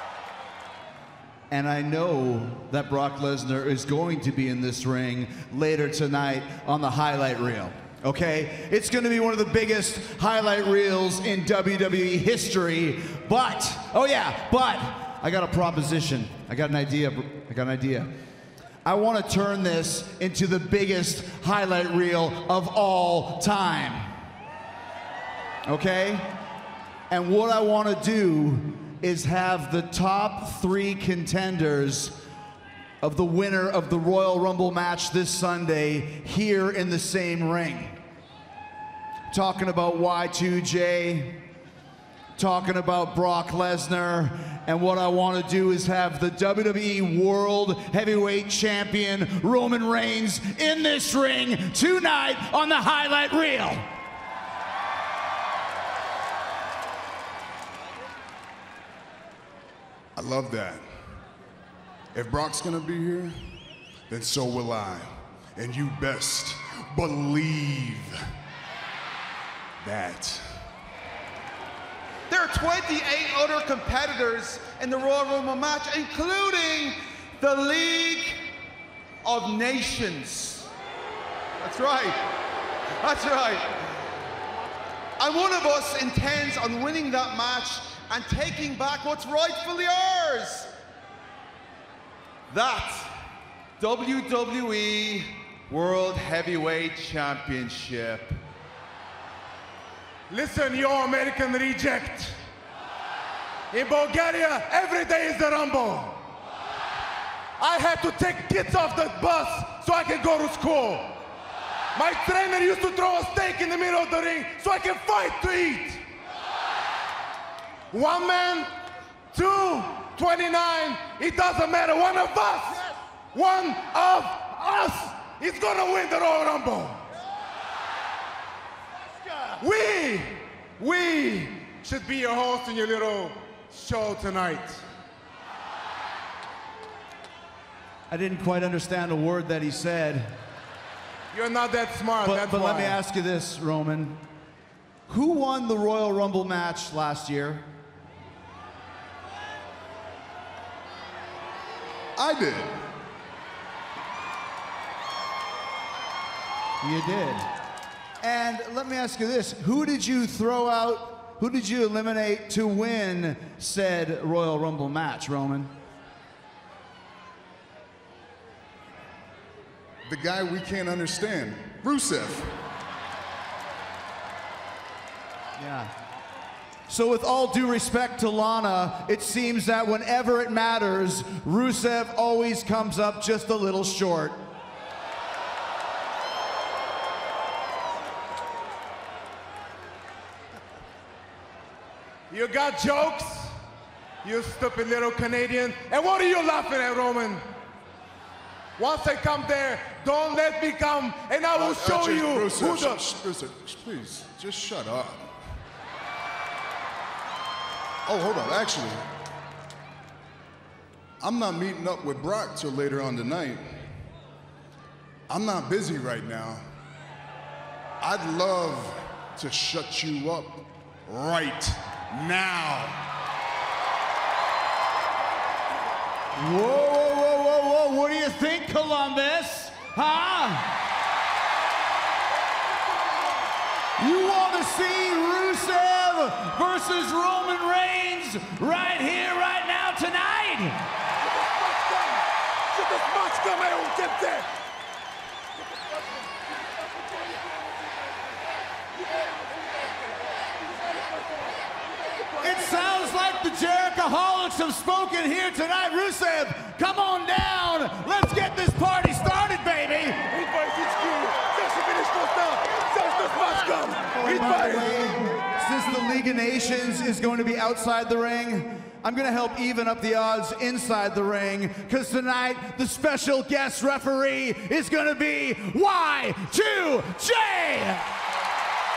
And I know that Brock Lesnar is going to be in this ring later tonight on the highlight reel. Okay? It's going to be one of the biggest highlight reels in WWE history. But, oh yeah, but I got a proposition. I got an idea. I got an idea. I want to turn this into the biggest highlight reel of all time. Okay? And what I want to do is have the top three contenders of the winner of the Royal Rumble match this Sunday here in the same ring. Talking about Y2J, talking about Brock Lesnar, and what I want to do is have the WWE World Heavyweight Champion Roman Reigns in this ring tonight on the highlight reel. I love that. If Brock's gonna be here, then so will I. And you best believe that. There are 28 other competitors in the Royal Rumble match, including the League of Nations. That's right. That's right. And one of us intends on winning that match and taking back what's rightfully ours. That WWE World Heavyweight Championship. Listen, you American reject. In Bulgaria, every day is the Rumble. I had to take kids off the bus so I can go to school. My trainer used to throw a steak in the middle of the ring so I can fight to eat. One man, two, 29, it doesn't matter. One of us, one of us is gonna win the Royal Rumble. We, we should be your host in your little show tonight. I didn't quite understand a word that he said. You're not that smart, But, that's but why. let me ask you this, Roman. Who won the Royal Rumble match last year? I did. You did. And let me ask you this who did you throw out, who did you eliminate to win said Royal Rumble match, Roman? The guy we can't understand, Rusev. Yeah. So, with all due respect to Lana, it seems that whenever it matters, Rusev always comes up just a little short. You got jokes? You stupid little Canadian. And what are you laughing at, Roman? Once I come there, don't let me come and I will Uh, uh, show just- you Rusev, who the... sh- sh- please, just shut up. Oh, hold on. Actually, I'm not meeting up with Brock till later on tonight. I'm not busy right now. I'd love to shut you up right now. Whoa, whoa, whoa, whoa, whoa. What do you think, Columbus? Huh? You want to see Rusev versus Roman Reigns right here, right now, tonight? It the Jerichoholics have spoken here tonight. Rusev, come on down. Let's get this party started, baby. Oh, by the way, since the League of Nations is going to be outside the ring, I'm going to help even up the odds inside the ring because tonight the special guest referee is going to be Y2J.